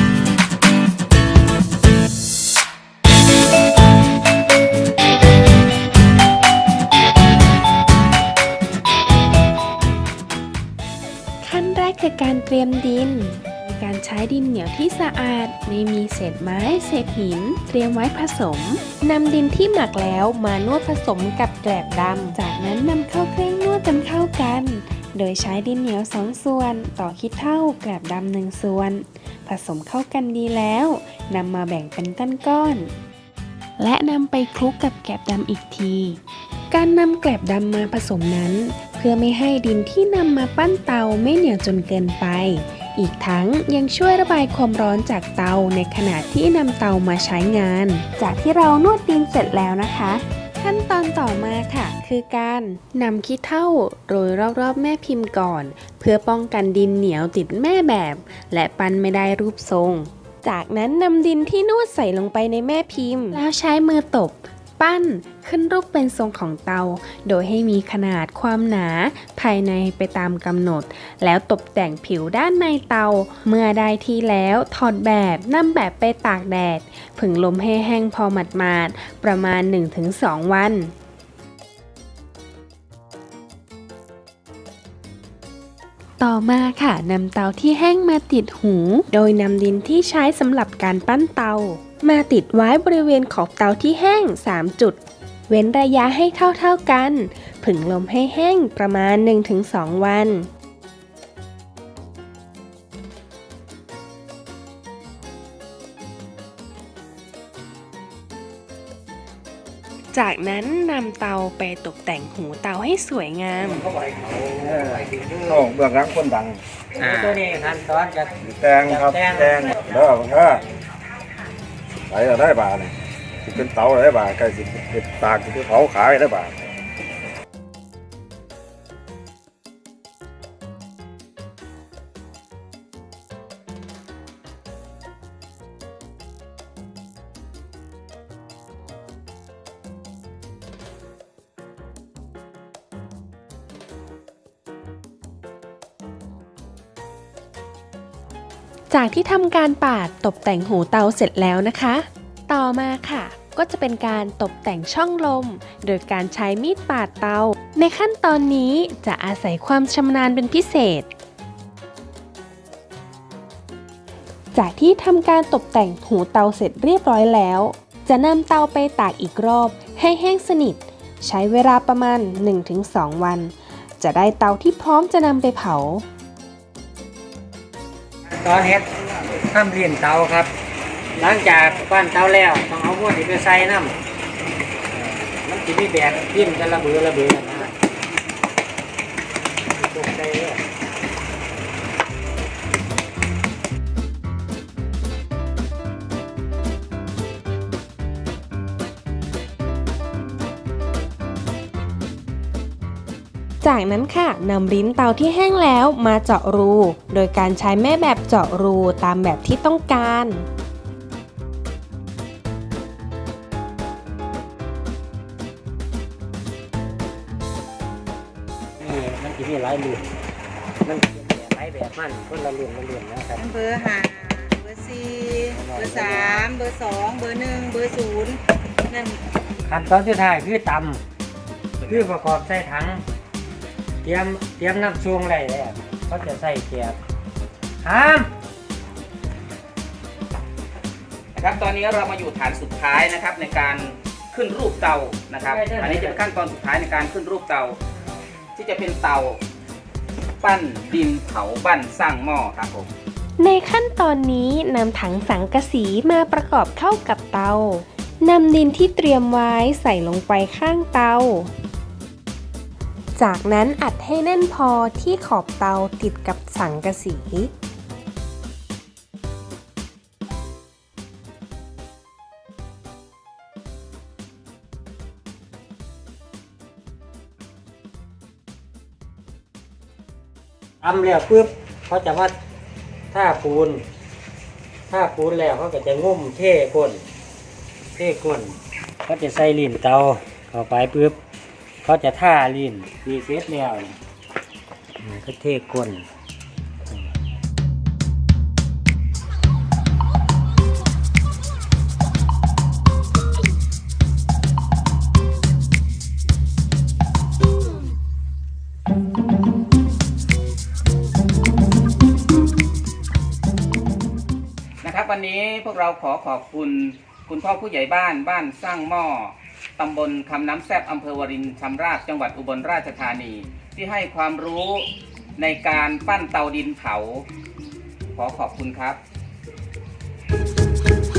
เตรียมดินมีการใช้ดินเหนียวที่สะอาด ไม่มีเศษไม้ เศษหิน เตรียมไว้ผสมนำดินที่หมักแล้วมานวดผสมกับแกลบดำ จากนั้นนำเข้าเครื่องนวดจนเข้ากัน โดยใช้ดินเหนียวสองส่วน ต่อคิดเท่าแกลบดำหนึ่งส่วน ผสมเข้ากันดีแล้วนำมาแบ่งเป็นก้อนๆและนำไปคลุกกับแกลบดำอีกที การนำแกลบดำมาผสมนั้น พื่อไม่ให้ดินที่นำมาปั้นเตาไม่เหนียวจนเกินไป อีกทั้งยังช่วยระบายความร้อนจากเตาในขณะที่นำเตามาใช้งาน จากที่เรานวดดินเสร็จแล้วนะคะ ขั้นตอนต่อมาค่ะ คือการนำขี้เถ้าโรยรอบๆ แม่พิมพ์ก่อน เพื่อป้องกันดินเหนียวติดแม่แบบ และปั้นไม่ได้รูปทรง จากนั้นนำดินที่นวดใส่ลงไปในแม่พิมพ์ แล้วใช้มือตบ ปั้นขึ้นรูปเป็นทรงของเตา โดยให้มีขนาดความหนาภายในไปตามกำหนด แล้วตกแต่งผิวด้านในเตา เมื่อได้ที่แล้วถอดแบบนำแบบไปตากแดด ผึ่งลมให้แห้งพอหมาดๆประมาณ 1-2 วันต่อมาค่ะนำเตาที่แห้งมาติดหู โดยนำดินที่ใช้สำหรับการปั้นเตา มาติดไว้บริเวณขอบเตาที่แห้ง 3 จุด เว้นระยะให้เท่าๆกัน ผึ่งลมให้แห้งประมาณ 1-2 วันจากนั้นนำเตาไปตกแต่งหูเตาให้สวยงามโอ้เบื้องหลังคนดังอ่าตัวนี้ขั้นตอนจะแตงครับแตงแตงเด้อเออ ไปเอาได้บาทนี่สิเป็นเตาได้บาทใกล้สิเป็นตากสิเผาขายได้บาท จากที่ทำการปาดตกแต่งหูเตาเสร็จแล้วนะคะ ต่อมาค่ะ ก็จะเป็นการตกแต่งช่องลม โดยการใช้มีดปาดเตา ในขั้นตอนนี้จะอาศัยความชำนาญเป็นพิเศษ จากที่ทำการตกแต่งหูเตาเสร็จเรียบร้อยแล้ว จะนำเตาไปตากอีกรอบให้แห้งสนิท ใช้เวลาประมาณ 1-2 วัน จะได้เตาที่พร้อมจะนำไปเผา ตอนเฮ็ดทำเลียนเตาครับ หลังจากปั้นเตาแล้วต้องเอาม้วนที่ไปใส่น้ำมันจะมีแบบพิมพ์กันระเบือระเบือ จากนั้นค่ะนำลิ้นเตาที่แห้งแล้วมาเจาะรู โดยการใช้แม่แบบเจาะรูตามแบบที่ต้องการนี่มันจะมีหลายรุ่นมันจะมีหลายแบบมันคนละรุ่นละรุ่นนะครับเบอร์ห้าเบอร์สี่เบอร์สามเบอร์สองเบอร์หนึ่งเบอร์ศูนย์นั่นขั้นตอนสุดท้ายคือตำคือประกอบใส่ถัง เตรียมเตรียมน้ำซุงอะไรแล้วเขาจะใส่เกียบห้ามนะครับตอนนี้เรามาอยู่ฐานสุดท้ายนะครับในการขึ้นรูปเตานะครับ อันนี้จะเป็นขั้นตอนสุดท้ายในการขึ้นรูปเตา ที่จะเป็นเตาปั้นดินเผาปั้นสร้างหม้อครับผมในขั้นตอนนี้นำถังสังกะสีมาประกอบเข้ากับเตานำดินที่เตรียมไว้ใส่ลงไปข้างเตา จากนั้นอัดให้แน่นพอที่ขอบเตาติดกับสังกะสี ทำแล้วปุ๊บเขาจะมาท่าปูนท่าปูนแล้วเขาก็จะงุ่มเท่ก้นเท่ก้นเขาจะใส่ลิ้นเตาเข้าไปปุ๊บ เขาจะท่าลิ้นดีเสร็จแล้วก็เท่ก้นนะครับวันนี้พวกเราขอขอบคุณคุณพ่อผู้ใหญ่บ้านบ้านสร้างหม้อ ตำบลคำน้ำแซบอำเภอวรินชำราบจังหวัดอุบลราชธานี ที่ให้ความรู้ในการปั้นเตาดินเผา ขอขอบคุณครับ